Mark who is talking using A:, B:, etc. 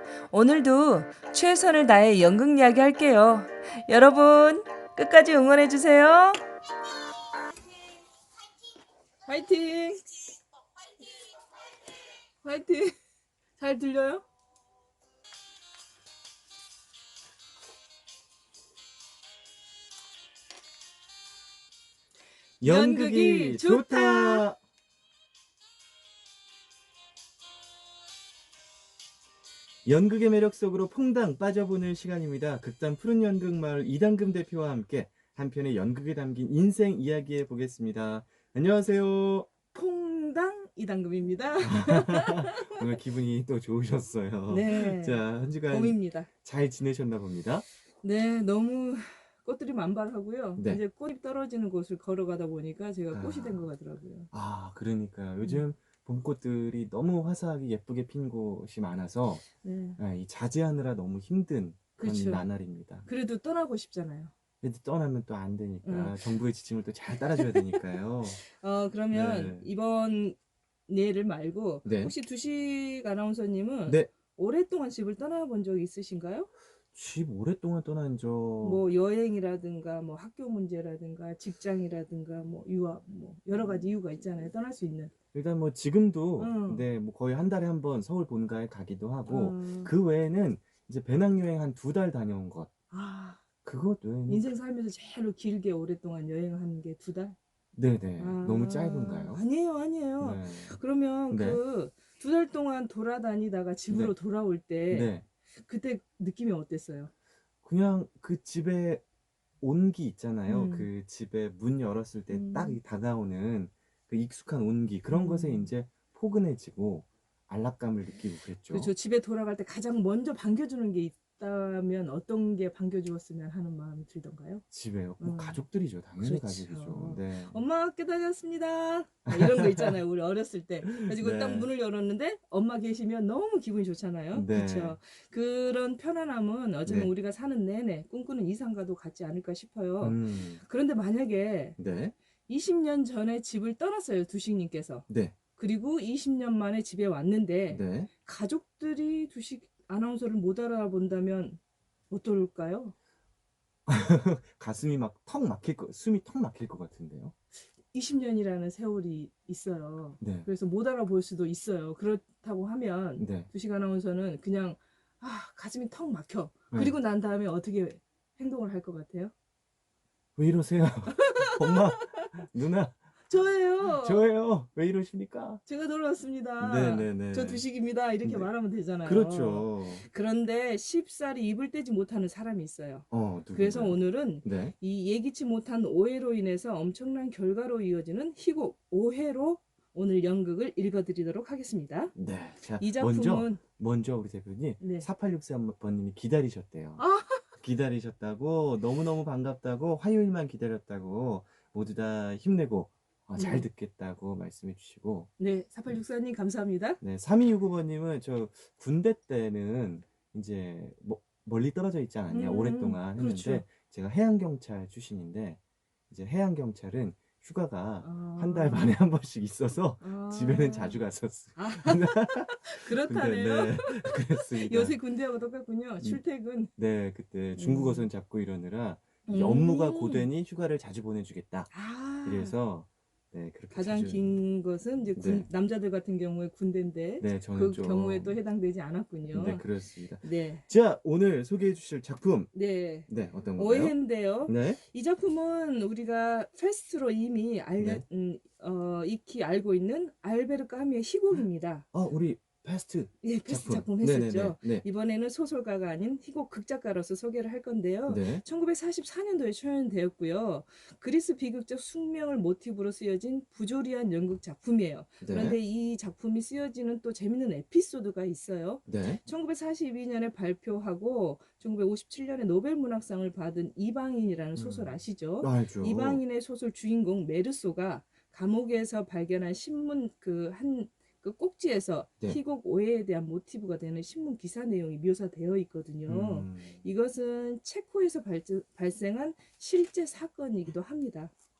A: 오늘도 최선을 다해 연극 이야기 할게요. 여러분, 끝까지 응원해주세요. 화이팅! 화이팅! 잘 들려요? 연극이 좋다.
B: 연극의 매력 속으로 퐁당 빠져보는 시간입니다. 극단 푸른 연극 마을 이당금 대표와 함께 한 편의 연극에 담긴 인생 이야기해 보겠습니다. 안녕하세요.
A: 퐁당 이당금입니다.
B: 오늘 기분이 또 좋으셨어요.
A: 네.
B: 자, 한 주간
A: 봄입니다.
B: 잘 지내셨나 봅니다.
A: 네, 너무 꽃들이 만발하고요.
B: 네.
A: 이제 꽃이 떨어지는 곳을 걸어가다 보니까 제가 꽃이
B: 아.
A: 된것 같더라고요.
B: 아, 그러니까요. 요즘
A: 음.
B: 봄꽃들이 너무 화사하게 예쁘게 핀 곳이 많아서
A: 네.
B: 아, 이 자제하느라 너무 힘든 그런
A: 그렇죠.
B: 나날입니다.
A: 그래도 떠나고 싶잖아요.
B: 그래도 떠나면 또 안 되니까
A: 음.
B: 정부의 지침을 또 잘 따라줘야 되니까요.
A: 어, 그러면
B: 네.
A: 이번 예를 말고
B: 네.
A: 혹시 두식 아나운서님은
B: 네.
A: 오랫동안 집을 떠나본 적 있으신가요?
B: 집 오랫동안 떠난 적
A: 뭐 여행이라든가 뭐 학교 문제라든가 직장이라든가 뭐 유학 뭐 여러 가지 이유가 있잖아요. 떠날 수 있는.
B: 일단 뭐 지금도
A: 음.
B: 네, 뭐 거의 한 달에 한 번 서울 본가에 가기도 하고
A: 어,
B: 그 외에는 이제 배낭여행 한 두 달 다녀온 것
A: 아,
B: 그것 외에는
A: 인생 살면서 제일 길게 오랫동안 여행한 게 두 달?
B: 네네
A: 아,
B: 너무 짧은가요?
A: 아니에요, 아니에요.
B: 네.
A: 그러면
B: 네.
A: 그두 달 동안 돌아다니다가 집으로
B: 네.
A: 돌아올 때
B: 네.
A: 그때 느낌이 어땠어요?
B: 그냥 그 집에 온기 있잖아요.
A: 음.
B: 그 집에 문 열었을 때
A: 음.
B: 딱 다가오는 그 익숙한 온기 그런
A: 음.
B: 것에 이제 포근해지고 안락감을 느끼고 그랬죠.
A: 그렇죠. 집에 돌아갈 때 가장 먼저 반겨주는 게 있다면 어떤 게 반겨주었으면 하는 마음이 들던가요?
B: 집에요. 뭐
A: 음.
B: 가족들이죠. 당연히
A: 그렇죠.
B: 가족이죠. 네.
A: 엄마 학교 다녔습니다. 막 이런 거 있잖아요. 우리 어렸을 때. 그래가지고
B: 네.
A: 딱 문을 열었는데 엄마 계시면 너무 기분이 좋잖아요.
B: 네.
A: 그렇죠. 그런 편안함은 어쩌면
B: 네.
A: 우리가 사는 내내 꿈꾸는 이상과도 같지 않을까 싶어요.
B: 음.
A: 그런데 만약에
B: 네.
A: 20년 전에 집을 떠났어요. 두식님께서.
B: 네.
A: 그리고 20년 만에 집에 왔는데
B: 네.
A: 가족들이 두식 아나운서를 못 알아본다면 어떨까요?
B: 가슴이 막 턱 막힐 거, 숨이 턱 막힐 것 같은데요.
A: 20년이라는 세월이 있어요.
B: 네.
A: 그래서 못 알아볼 수도 있어요. 그렇다고 하면
B: 네.
A: 두식 아나운서는 그냥 아 가슴이 턱 막혀.
B: 네.
A: 그리고 난 다음에 어떻게 행동을 할 것 같아요?
B: 왜 이러세요? 엄마, 누나,
A: 저예요.
B: 저예요. 왜 이러십니까?
A: 제가 놀랐습니다.
B: 네네네.
A: 저 두식입니다. 이렇게
B: 네.
A: 말하면 되잖아요.
B: 그렇죠.
A: 그런데 쉽사리 입을 떼지 못하는 사람이 있어요.
B: 어, 누군가요?
A: 그래서 오늘은
B: 네.
A: 이 예기치 못한 오해로 인해서 엄청난 결과로 이어지는 희곡 오해로 오늘 연극을 읽어드리도록 하겠습니다.
B: 네. 자,
A: 이
B: 먼저
A: 작품은
B: 먼저 우리 대표님
A: 네.
B: 4863번님이 기다리셨대요.
A: 아.
B: 기다리셨다고 너무너무 반갑다고 화요일만 기다렸다고 모두 다 힘내고 어, 잘
A: 네.
B: 듣겠다고 말씀해 주시고
A: 네, 4864님 감사합니다.
B: 네, 3269번님은 저 군대 때는 이제 뭐 멀리 떨어져 있지 않았냐
A: 음,
B: 오랫동안 했는데
A: 그렇죠.
B: 제가 해양경찰 출신인데 이제 해양경찰은 휴가가
A: 아.
B: 한달 만에 한 번씩 있어서
A: 아.
B: 집에는 자주 갔었어요.
A: 아, 그렇다네요.
B: 네, 그랬습니다.
A: 요새 군대하고 똑같군요. 출퇴근.
B: 네, 그때 중국어선 잡고 이러느라
A: 음.
B: 업무가 고되니 휴가를 자주 보내주겠다.
A: 아,
B: 그래서 네 그렇게
A: 가장
B: 자주-
A: 긴 것은 이제 군,
B: 네.
A: 남자들 같은 경우에 군대인데
B: 네
A: 그
B: 좀
A: 경우에도 해당되지 않았군요.
B: 네 그렇습니다.
A: 네,
B: 자 오늘 소개해 주실 작품
A: 네.
B: 네 어떤 건가요?
A: 오해인데요.
B: 네,
A: 이 작품은 우리가 페스트로 이미 알려,
B: 네.
A: 음, 어, 익히 알고 있는 알베르 까미의 희곡입니다.
B: 어 우리 패스트
A: 예, 페스트
B: 작품
A: 작품, 했었죠.
B: 네네네. 네,
A: 이번에는 소설가가 아닌 희곡 극작가로서 소개를 할 건데요.
B: 네,
A: 1944년도에 초연되었고요. 그리스 비극적 숙명을 모티브로 쓰여진 부조리한 연극 작품이에요. 그런데
B: 네,
A: 이 작품이 쓰여지는 또 재밌는 에피소드가 있어요.
B: 네,
A: 1942년에 발표하고 1957년에 노벨 문학상을 받은 이방인이라는 소설
B: 음.
A: 아시죠?
B: 알죠.
A: 이방인의 소설 주인공 메르소가 감옥에서 발견한 신문 그 한 그 꼭지에서
B: 네.
A: 희곡 오해에 대한 모티브가 되는 신문 기사 내용이 묘사되어 있거든요.
B: 음,
A: 이것은 체코에서 발, 발생한 실제 사건이기도 합니다.